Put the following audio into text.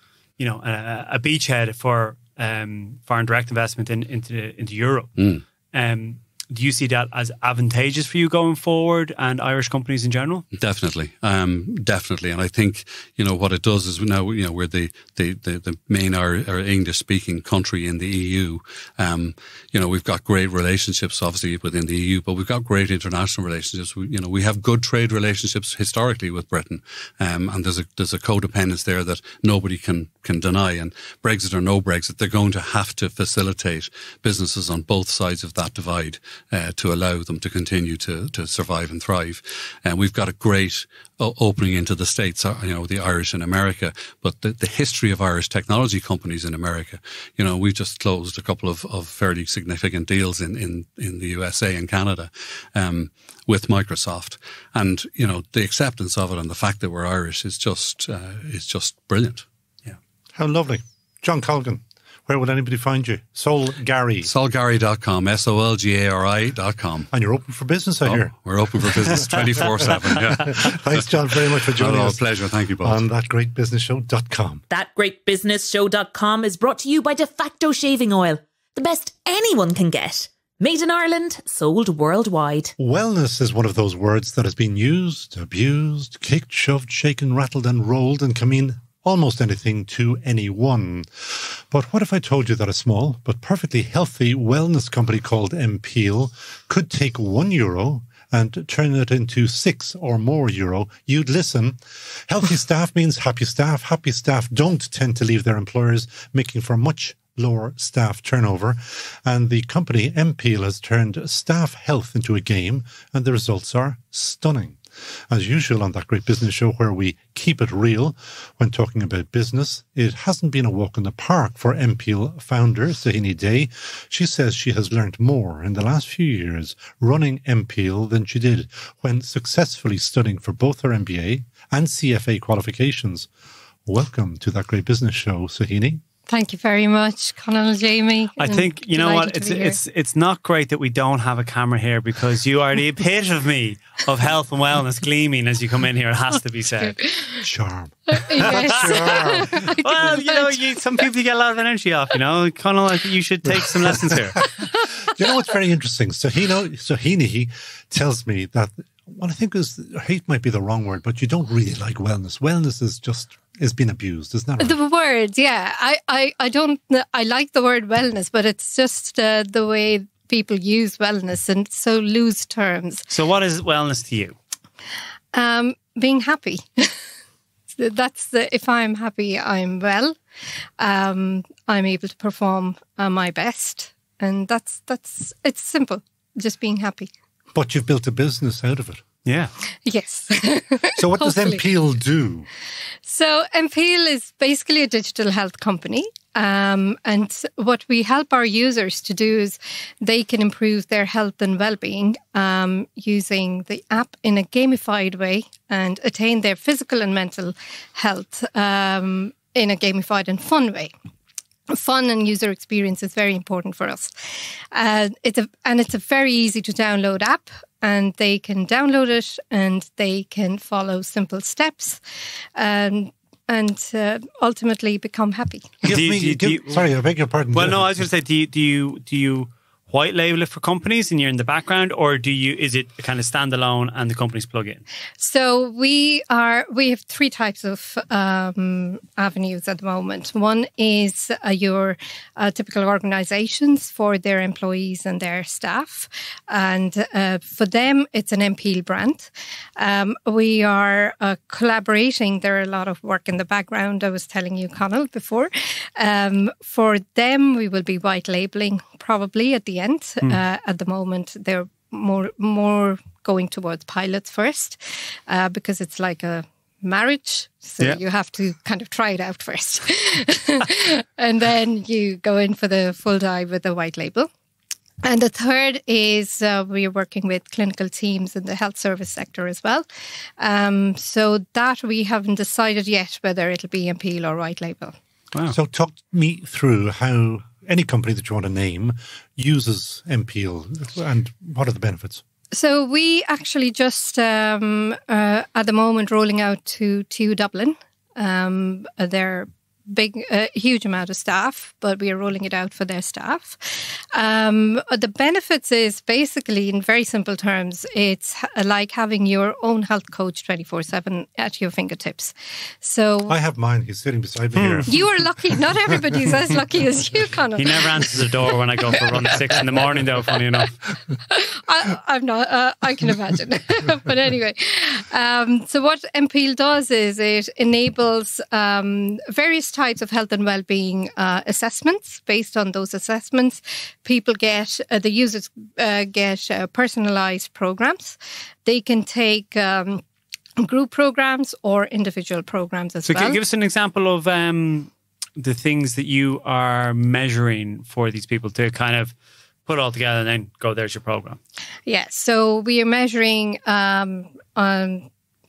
you know, a, a beachhead for um, foreign direct investment in, into into Europe? Mm. Um, do you see that as advantageous for you going forward and Irish companies in general? Definitely, um, definitely, and I think you know what it does is now you know we're the the the, the main our English speaking country in the EU. Um, you know we've got great relationships, obviously within the EU, but we've got great international relationships. We, you know we have good trade relationships historically with Britain, um, and there's a there's a codependence there that nobody can can deny. And Brexit or no Brexit, they're going to have to facilitate businesses on both sides of that divide uh, to allow them to continue to, to survive and thrive. And we've got a great opening into the States, uh, you know, the Irish in America, but the, the history of Irish technology companies in America, you know, we've just closed a couple of, of fairly significant deals in, in, in the USA and Canada. Um, with Microsoft, and you know the acceptance of it and the fact that we're Irish is just uh, is just brilliant. Yeah, how lovely. John Colgan, where would anybody find you? Soul Gary. Solgari.com, S O L G A R I.com. And you're open for business, I oh, hear. We're open for business 24 7. Yeah. Thanks, John, very much for joining Oh, us pleasure. Thank you both. on thatgreatbusinessshow.com. ThatGreatBusinessShow.com is brought to you by De facto shaving oil, the best anyone can get. Made in Ireland, sold worldwide. Wellness is one of those words that has been used, abused, kicked, shoved, shaken, rattled, and rolled and can mean almost anything to anyone. But what if I told you that a small but perfectly healthy wellness company called MPeel could take one euro and turn it into six or more euro, you'd listen. Healthy staff means happy staff. Happy staff don't tend to leave their employers, making for much lower staff turnover. And the company MPeel has turned staff health into a game, and the results are stunning. As usual on that great business show where we keep it real when talking about business, it hasn't been a walk in the park for MPeel founder Sahini Day. She says she has learned more in the last few years running MPeel than she did when successfully studying for both her MBA and CFA qualifications. Welcome to that great business show, Sahini. Thank you very much, Conal Jamie. I think you know what it's it's it's not great that we don't have a camera here because you are the epitome of me of health and wellness gleaming as you come in here. It has to be said. Charm. Uh, Charm. well, you know, you, some people you get a lot of energy off. You know, Conal, like you should take some lessons here. you know what's very interesting? So he know so he tells me that what I think is hate might be the wrong word, but you don't really like wellness. Wellness is just is being abused, isn't that right? The word, yeah. I, I, I don't, I like the word wellness, but it's just uh, the way people use wellness and so loose terms. So, what is wellness to you? Um, being happy. That's the, if I'm happy, I'm well. Um, I'm able to perform uh, my best. And that's, that's, it's simple, just being happy. But you've built a business out of it. Yeah. Yes. so what does MPeel do? So MPeel is basically a digital health company. Um, and what we help our users to do is they can improve their health and well-being um, using the app in a gamified way and attain their physical and mental health um, in a gamified and fun way fun and user experience is very important for us. Uh, it's a, and it's a very easy to download app and they can download it and they can follow simple steps um, and uh, ultimately become happy. Give me, you, give, you, sorry, I beg your pardon. Well, no, I was going to say, do you, do you do you white label it for companies and you're in the background, or do you is it kind of standalone and the companies plug in? So we are we have three types of um, avenues at the moment. One is uh, your uh, typical organisations for their employees and their staff, and uh, for them it's an mpl brand. Um, we are uh, collaborating. There are a lot of work in the background. I was telling you, Conal before. Um, for them, we will be white labeling probably at the end. Mm. Uh, at the moment, they're more more going towards pilots first uh, because it's like a marriage. So yeah. you have to kind of try it out first. and then you go in for the full dive with the white label. And the third is uh, we're working with clinical teams in the health service sector as well. Um, so that we haven't decided yet whether it'll be MPeel or white label. Wow. So talk me through how any company that you want to name uses MPL, and what are the benefits? So we actually just um, uh, at the moment rolling out to to Dublin. Um, they're big, uh, huge amount of staff, but we are rolling it out for their staff. Um, the benefits is basically, in very simple terms, it's like having your own health coach 24 7 at your fingertips. So I have mine. He's sitting beside me here. You are lucky. Not everybody's as lucky as you, Conal. He never answers the door when I go for a run at six in the morning, though, funny enough. I, am not, uh, I can imagine. but anyway, um, so what MPL does is it enables um, various types of health and well-being uh, assessments. Based on those assessments, people get uh, the users uh, get uh, personalized programs. They can take. Um, group programs or individual programs as so well. So, give us an example of um, the things that you are measuring for these people to kind of put all together and then go, there's your program. Yeah. So, we are measuring um, on